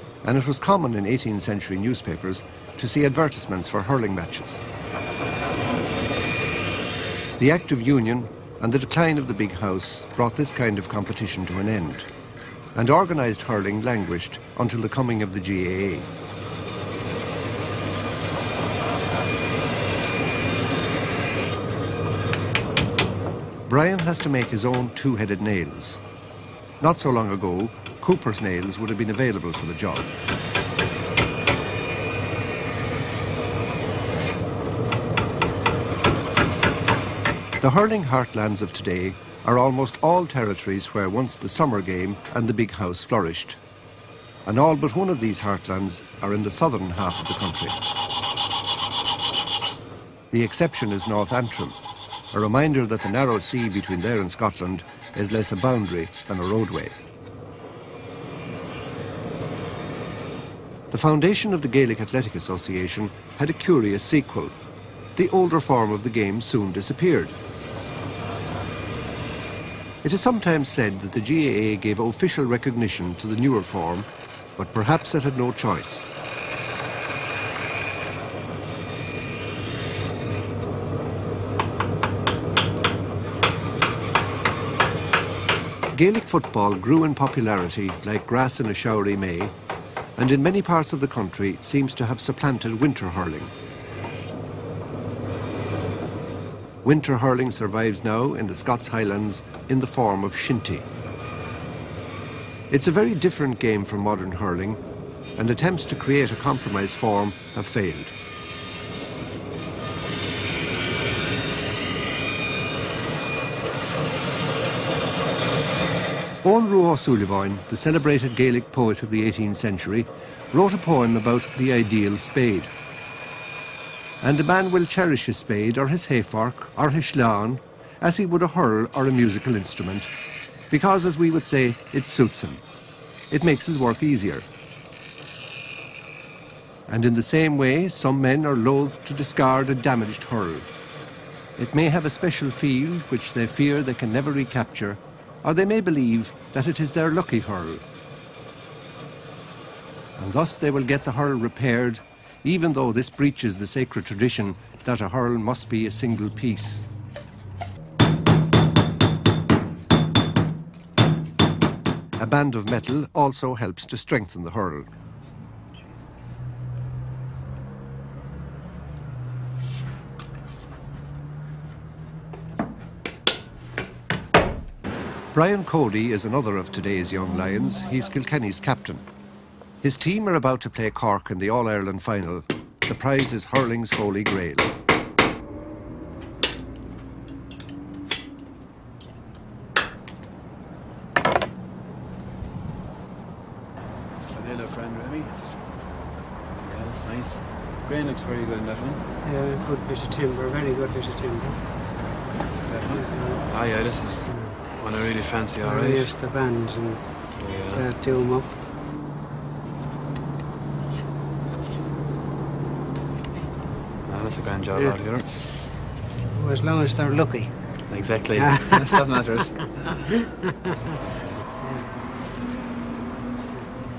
and it was common in 18th century newspapers to see advertisements for hurling matches. The Act of Union and the decline of the big house brought this kind of competition to an end, and organised hurling languished until the coming of the GAA. Brian has to make his own two-headed nails. Not so long ago, Cooper's nails would have been available for the job. The hurling heartlands of today are almost all territories where once the summer game and the big house flourished. And all but one of these heartlands are in the southern half of the country. The exception is North Antrim, a reminder that the narrow sea between there and Scotland is less a boundary than a roadway. The foundation of the Gaelic Athletic Association had a curious sequel. The older form of the game soon disappeared. It is sometimes said that the GAA gave official recognition to the newer form, but perhaps it had no choice. Gaelic football grew in popularity like grass in a showery May, and in many parts of the country seems to have supplanted winter hurling. Winter hurling survives now in the Scots Highlands in the form of shinty. It's a very different game from modern hurling, and attempts to create a compromise form have failed. Owen Ruo Sullivan, the celebrated Gaelic poet of the 18th century, wrote a poem about the ideal spade. And a man will cherish his spade or his hayfork or his sleán as he would a hurl or a musical instrument, because, as we would say, it suits him. It makes his work easier. And in the same way, some men are loath to discard a damaged hurl. It may have a special field which they fear they can never recapture, or they may believe that it is their lucky hurl. And thus they will get the hurl repaired, even though this breaches the sacred tradition that a hurl must be a single piece. A band of metal also helps to strengthen the hurl. Brian Cody is another of today's young Lions. He's Kilkenny's captain. His team are about to play Cork in the All Ireland final. The prize is hurling's Holy Grail. They look Remy. Yeah, that's nice. Grain looks very good in that one. Yeah, good bit of timber, very good bit of timber. Ah, yeah, this is one I really fancy, all right. Yes, the bands and Yeah. that do 'em up. Ah, that's a grand job Yeah. out here. Oh, As long as they're lucky. Exactly. that's what matters.